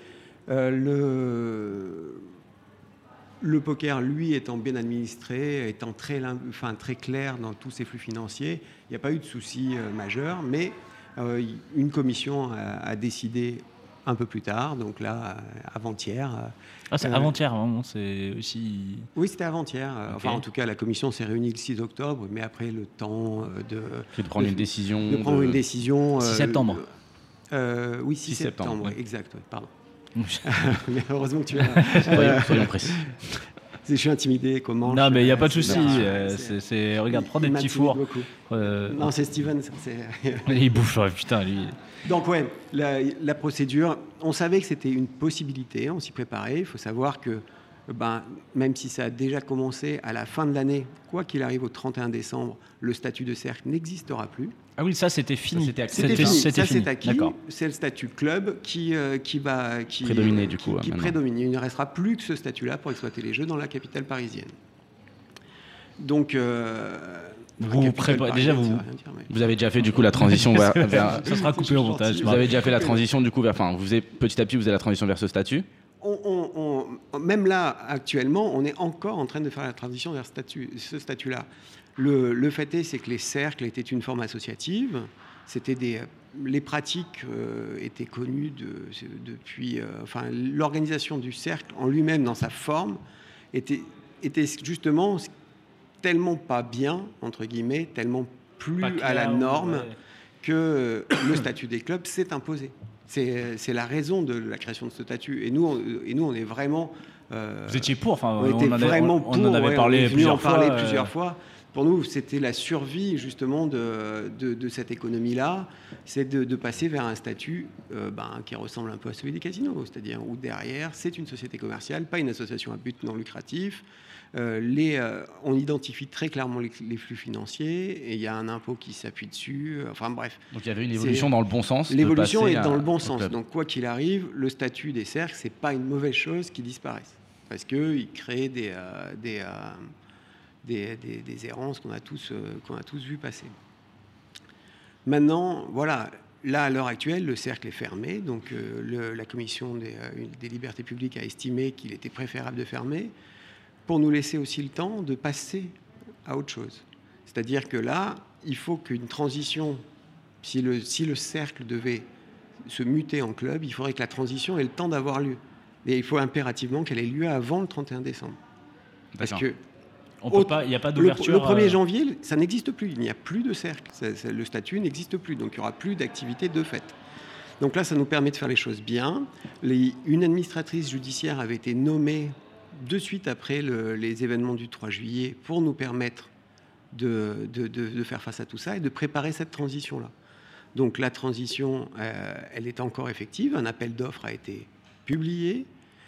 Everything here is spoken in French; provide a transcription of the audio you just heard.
Euh, le... le poker, lui, étant bien administré, étant très, lin- enfin, très clair dans tous ses flux financiers, il n'y a pas eu de souci euh, majeur, mais euh, y- une commission a, a décidé un peu plus tard, donc là, euh, avant-hier. euh, Ah, c'est Euh, avant-hier, vraiment, c'est aussi. oui, c'était avant-hier. euh, Ok. Enfin, en tout cas, la commission s'est réunie le 6 octobre, mais après le temps euh, de, Tu de prendre de- une décision. de prendre de- une décision. 6 Mm, septembre. euh, oui, 6, 6 septembre, septembre, ouais, exact, ouais, pardon. non, mais heureusement que tu as. Soyons, soyons précis. Je suis intimidé, comment mais il n'y a pas de c'est- souci. c'est- euh, c'est- c'est- c'est- Regarde, il- prends il des petits m'intimide fours. beaucoup. euh, Non, c'est Steven. ça, c'est- Il bouffe, ouais, putain, lui. Donc, ouais, la, la procédure, on savait que c'était une possibilité, on s'y préparait. Il faut savoir que, ben, même si ça a déjà commencé à la fin de l'année, quoi qu'il arrive au 31 décembre, le statut de cercle n'existera plus. Ah oui, ça, c'était fini. C'était acquis. C'était- C'était fini. c'était Ça, fini. c'est acquis. D'accord. C'est le statut club qui, euh, qui va. Qui, Prédominer, du qui- coup, hein, Qui maintenant. prédomine. Il ne restera plus que ce statut-là pour exploiter les jeux dans la capitale parisienne. Donc. euh, Vous la capitale préparez- déjà, parisienne, vous- ça veut rien dire, mais- Vous avez déjà fait du coup la transition vers. vers- Ça sera coupé au montage. Vous avez déjà fait la transition du coup vers. Enfin, vous avez petit à petit, vous avez la transition vers ce statut. On- on- on- même là, actuellement, on est encore en train de faire la transition vers statut- ce statut-là. Le, le fait est, c'est que les cercles étaient une forme associative. C'était des, les pratiques euh, étaient connues de- depuis. euh, enfin, l'organisation du cercle en lui-même, dans sa forme, était, était justement tellement pas bien entre guillemets, tellement plus à la norme que euh, le statut des clubs s'est imposé. C'est la raison de la création de ce statut. Et nous, on, et nous, on est vraiment. Euh, Vous étiez pour, enfin, on, était en avait, vraiment on, pour, on en avait ouais, parlé on est venu plusieurs en fois. parler euh, plusieurs fois. Pour nous, c'était la survie justement de, de, de cette économie-là, c'est de, de passer vers un statut euh, ben, qui ressemble un peu à celui des casinos, c'est-à-dire où derrière, c'est une société commerciale, pas une association à but non lucratif. Euh, les, euh, on identifie très clairement les, les flux financiers et il y a un impôt qui s'appuie dessus. Enfin bref, Donc il y avait une C'est- évolution dans le bon sens. de l'évolution passer est à- dans le bon au sens. club. Donc quoi qu'il arrive, le statut des cercles, c'est pas une mauvaise chose qui disparaisse parce que ils créent des euh, des, euh, des, des- des errances qu'on a tous euh, qu'on a tous vu passer. Maintenant, voilà. Là, à l'heure actuelle, le cercle est fermé. Donc, euh, le- la commission des, euh, une- des libertés publiques a estimé qu'il était préférable de fermer pour nous laisser aussi le temps de passer à autre chose. C'est-à-dire que là, il faut qu'une transition, si le, si le cercle devait se muter en club, il faudrait que la transition ait le temps d'avoir lieu. Et il faut impérativement qu'elle ait lieu avant le 31 décembre. Parce D'accord. que on peut autre- pas, il n'y a pas le, d'ouverture. le 1er euh, janvier, ça n'existe plus. Il n'y a plus de cercle. Ça- ça- le statut n'existe plus. Donc il n'y aura plus d'activité de fait. Donc là, ça nous permet de faire les choses bien. Les- une administratrice judiciaire avait été nommée de suite après le- les événements du 3 juillet pour nous permettre de, de- de- de faire face à tout ça et de préparer cette transition-là. Donc la transition, euh, elle est encore effective. Un appel d'offres a été publié